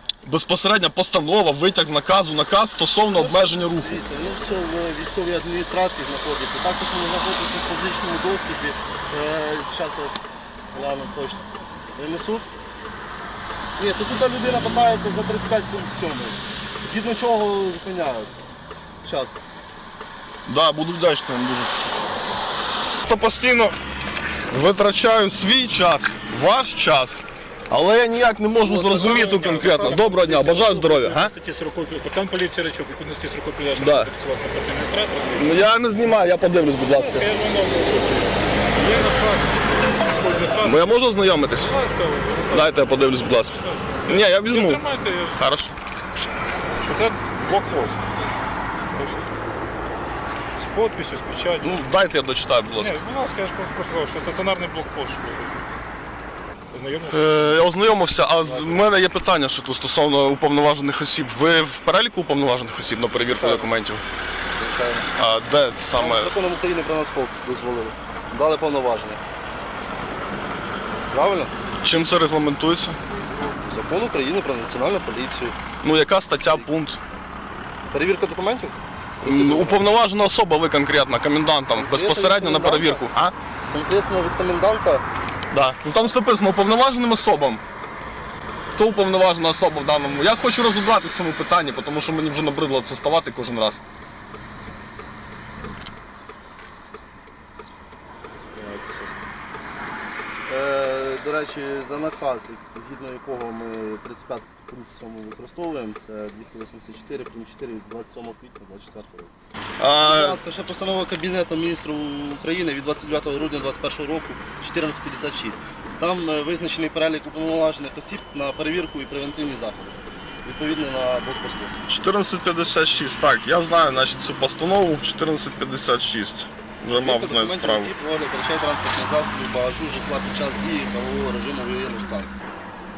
безпосередньо постанова, витяг з наказу, наказ стосовно обмеження руху. Дивіться, ну все в військовій адміністрації знаходиться. Також воно знаходиться в публічному доступі. Зараз я гляну точно. Принесуть. Ні, то тут людина питається за 35 пункт 7. Згідно чого зупиняють. Зараз. Да, буду вдячний вам дуже. То постійно витрачаю свій час, ваш час, але я ніяк не можу зрозуміти конкретно. Доброго дня, бажаю здоров'я. Га? Статті 40 капітан поліції Речок, відповідності 40 підляже Да. Ну я не знімаю, я подивлюсь, будь ласка. Вам Є наказ військової адміністрації. Ну я можу ознайомитись? Будь ласка, Дайте я подивлюсь, будь ласка. Ні, я візьму. тримайте, Хорошо. що це блокпост. З підписю, з печаттю. Ну дайте я дочитаю, будь Ні, ласка. будь ласка, я ж просто кажу, що стаціонарний блокпост. ви Ознайомилися? Е, ознайомився, а з мене є питання, що тут стосовно уповноважених осіб. Ви в переліку уповноважених осіб на перевірку документів? А де саме? Законом України про нас дозволили. Дали повноваження. Правильно? Чим це регламентується? Закон України про національну поліцію. Ну яка стаття, пункт? Перевірка документів? Уповноважена особа ви конкретно, комендантом, безпосередньо на перевірку. А? Конкретно від коменданта Да. Ну там написано уповноваженим особам. Хто уповноважена особа в даному? Я хочу розібратися в цьому питанні, тому що мені вже набридло це ставати кожен раз. Е, До речі, за наказ, згідно якого ми 35 пункт 7 використовуємо, це 284 пункт 4 від 27 квітня 24 року. Будь А, ласка, ще постанова Кабінету міністрів України від 29 грудня 2021 року 1456. Там е, визначений перелік уповноважених осіб на перевірку і превентивні заходи. Відповідно на блокпосту. 1456, так, я знаю значить, цю постанову 1456. Вже мав з нею Документів справу. осіб, огляд речей транспортних засобів, багажу, житла під час дії правового режиму воєнного стану.